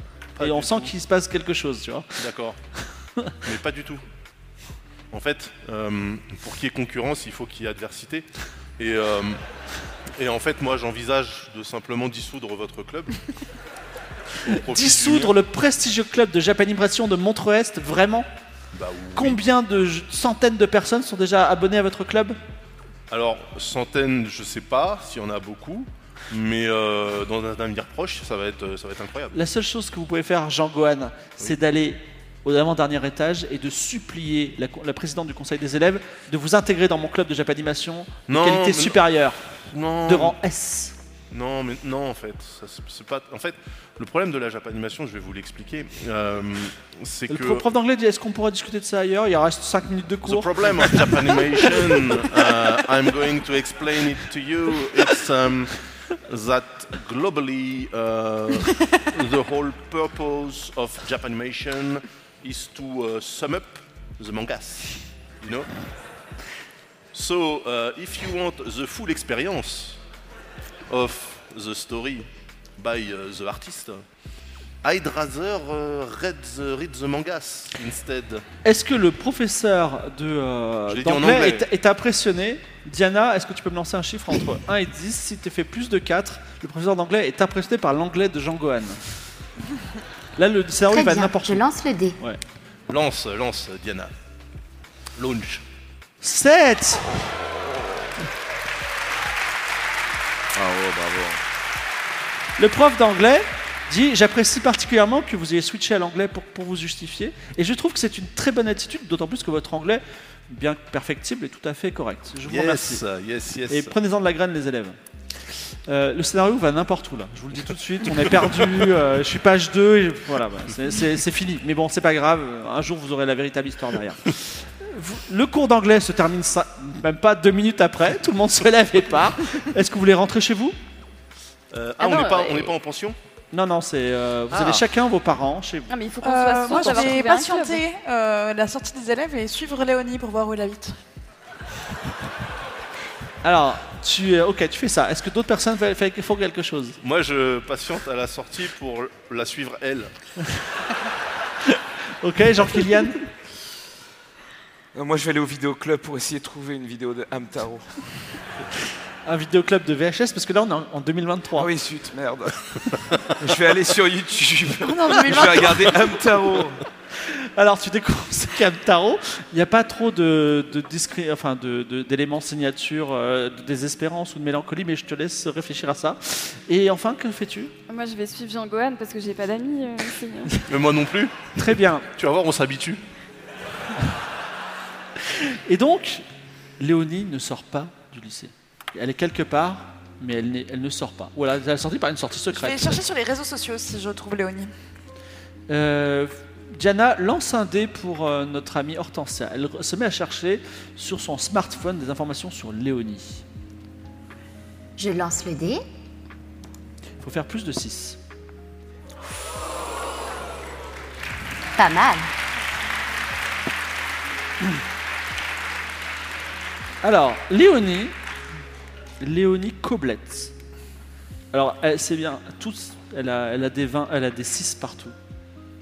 Pas et du on sent tout. qu'il se passe quelque chose, tu vois. d'accord. Mais pas du tout. En fait, euh, pour qu'il y ait concurrence, il faut qu'il y ait adversité. Et, euh, et en fait, moi, j'envisage de simplement dissoudre votre club. au profit du Dissoudre mien. le prestigieux club de Japanimation de Montre-Est, vraiment Bah oui. Combien de j- centaines de personnes sont déjà abonnées à votre club Alors, centaines, je sais pas s'il y en a beaucoup, mais euh, dans un avenir proche, ça va être, ça va être incroyable. La seule chose que vous pouvez faire, Jean Gohan, c'est d'aller au avant-dernier étage et de supplier la, co- la présidente du conseil des élèves de vous intégrer dans mon club de Japanimation de Non, qualité mais non. supérieure, Non, de rang S. non, mais non, en fait, ça, c'est- c'est pas. En fait, le problème de la japanimation, je vais vous l'expliquer, euh, c'est Le que prof d'anglais dit est-ce qu'on pourra discuter de ça ailleurs Il reste 5 minutes de the cours. problem of Japanimation, uh, I'm going to explain it to you. It's um, that globally uh, the whole purpose of Japanimation is to uh, sum up the mangas, you know. So uh, if you want the full experience of the story by uh, the artist, I'd rather uh, read, the, read the mangas instead. Est-ce que le professeur de euh, Je l'ai dit en d'anglais anglais. est, est impressionné Diana, est-ce que tu peux me lancer un chiffre entre 1 et 10 Si tu fais plus de 4, le professeur d'anglais est impressionné par l'anglais de Jean Gohan. Là, le cerveau Très il va bien, Ah bah, n'importe je où. lance le dé. Ouais. Lance, lance, Diana. Launch. 7 oh, Ah ouais, bravo. Le prof d'anglais dit J'apprécie particulièrement que vous ayez switché à l'anglais pour, pour vous justifier, et je trouve que c'est une très bonne attitude, d'autant plus que votre anglais, bien que perfectible, est tout à fait correct. Je vous remercie. Yes, yes, yes. Et prenez-en de la graine, les élèves. Euh, le scénario va n'importe où là, je vous le dis tout de suite, on est perdu, euh, je suis page 2, et voilà, bah, c'est- c'est c'est fini. Mais bon, c'est pas grave, un jour vous aurez la véritable histoire derrière. Vous- le cours d'anglais se termine ça, même pas deux minutes après, tout le monde se lève et part. Est-ce que vous voulez rentrer chez vous Euh, ah, Ah on non, n'est pas, euh, on n'est pas en pension Non, non, c'est. euh, vous Ah. avez chacun vos parents chez vous. Ah, mais il faut qu'on Euh, soit moi, sûr d'avoir j'ai trouvé un club. patienté euh, la sortie des élèves et suivre Léonie pour voir où elle habite. Alors, tu, euh, ok, tu fais ça. Est-ce que d'autres personnes fa- fa- font quelque chose Moi, je patiente à la sortie pour la suivre, elle. Ok, Jean-Kylian Non, Euh, moi, je vais aller au vidéoclub pour essayer de trouver une vidéo de Hamtaro. Un vidéoclub de VHS, parce que là, on est en- en 2023. Ah oui, zut, merde. je vais aller sur YouTube. Ah Non, je vais regarder Hamtaro. Alors, tu découvres ce qu'est Hamtaro. Il n'y a pas trop de, de discré- enfin, de- de- d'éléments signature, euh, de désespérance ou de mélancolie, mais je te laisse réfléchir à ça. Et enfin, que fais-tu Moi, je vais suivre Jean Gohan parce que j'ai pas d'amis. euh, ici. Mais moi non plus. Très bien. Tu vas voir, on s'habitue. Et donc, Léonie ne sort pas du lycée. Elle est quelque part, mais elle, n'est- elle ne sort pas. Voilà, elle est sortie par une sortie Je vais secrète. chercher sur les réseaux sociaux si je trouve Léonie. Euh, Diana lance un dé pour euh, notre amie Hortensia. Elle re- se met à chercher sur son smartphone des informations sur Léonie. Je lance le dé. Il faut faire plus de 6. Pas mal. Alors, Léonie, Léonie Coblette. Alors, elle- c'est bien, tous, elle a, elle a des 20, elle a des 6 partout.